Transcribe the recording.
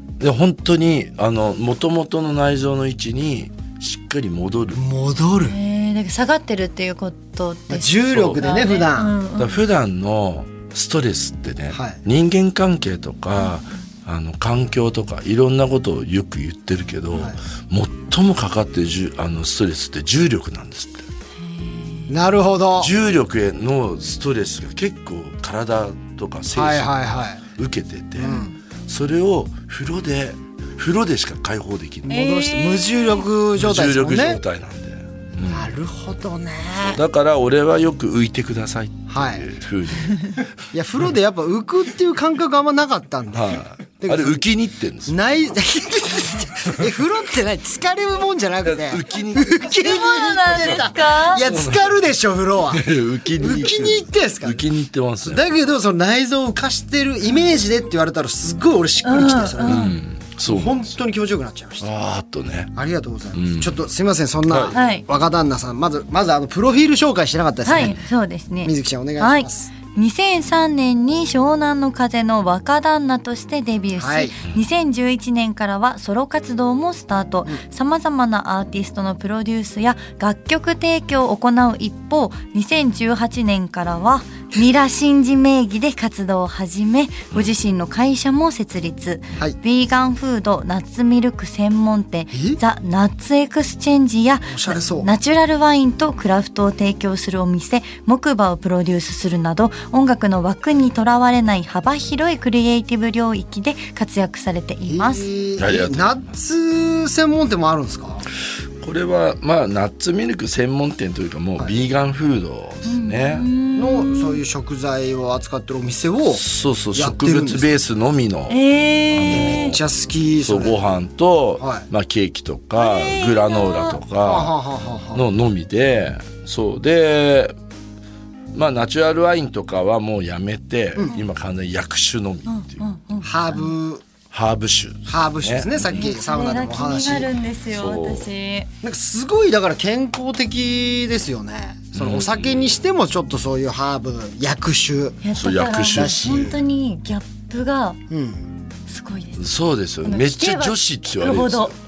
で本当にあの元々の内臓の位置にしっかり戻る。戻る、えー、だから下がってるっていうことです重力でねそう普段、だから普段のストレスってね、はい人間関係とか、あの環境とかいろんなことをよく言ってるけど、最もかかってるじゅあのストレスって重力なんですって。なるほどはい重力へのストレスが結構体とか精神、はいはい受けてて、それを風呂で風呂でしか解放できない。戻して無重力状態ですも重ん力ね状態なんで。なるほどねだから俺はよく浮いてくださいっていうふ うに、いや風呂でやっぱ浮くっていう感覚あんまなかったんで、はいあれ浮きに行ってんですよない え風呂ってない疲れるもんじゃなくて浮き に浮きにそうなんですかいや浸かるでしょ風呂は 浮きに浮きに行ってんすか浮きに行ってますねだけどその内臓を浮かしてるイメージでって言われたらすっごい俺しっくりきてそれがそう本当に気持ちよくなっちゃいましたあーっとねありがとうございますちょっとすいませんそんなはい若旦那さんまずまずあのプロフィール紹介してなかったですはいね、そうですね。水木ちゃんお願いしますはい2003年に湘南の風の若旦那としてデビューし、はい2011年からはソロ活動もスタートさまざまなアーティストのプロデュースや楽曲提供を行う一方2018年からはミラ真司名義で活動を始めご自身の会社も設立、はいビーガンフードナッツミルク専門店えザ・ナッツエクスチェンジやおしゃれそうナチュラルワインとクラフトを提供するお店木馬をプロデュースするなど音楽の枠にとらわれない幅広いクリエイティブ領域で活躍されています、えありがとうございますーナッツ専門店もあるんですかこれはまあナッツミルク専門店というかもうビーガンフードですね、のそういう食材を扱ってるお店をそうそうや植ってるんです物ベースのみの、えめっちゃ好きそそうれごは飯と、はいまあ、ケーキとか、グラノーラあはとかあはあはあののみでそうでまあナチュラルワインとかはもうやめて、今完全に薬酒のみっていう、ハーブハーブ酒ハーブ酒ですねさっきサウこナれでもがお気話になるんですよそう私なんかすごいだから健康的ですよね。そのお酒にしてもちょっとそういうハーブ薬酒。やっそうたから薬種本当にギャップがうん。すごいですそうですよねめっちゃ女子って言われるんほで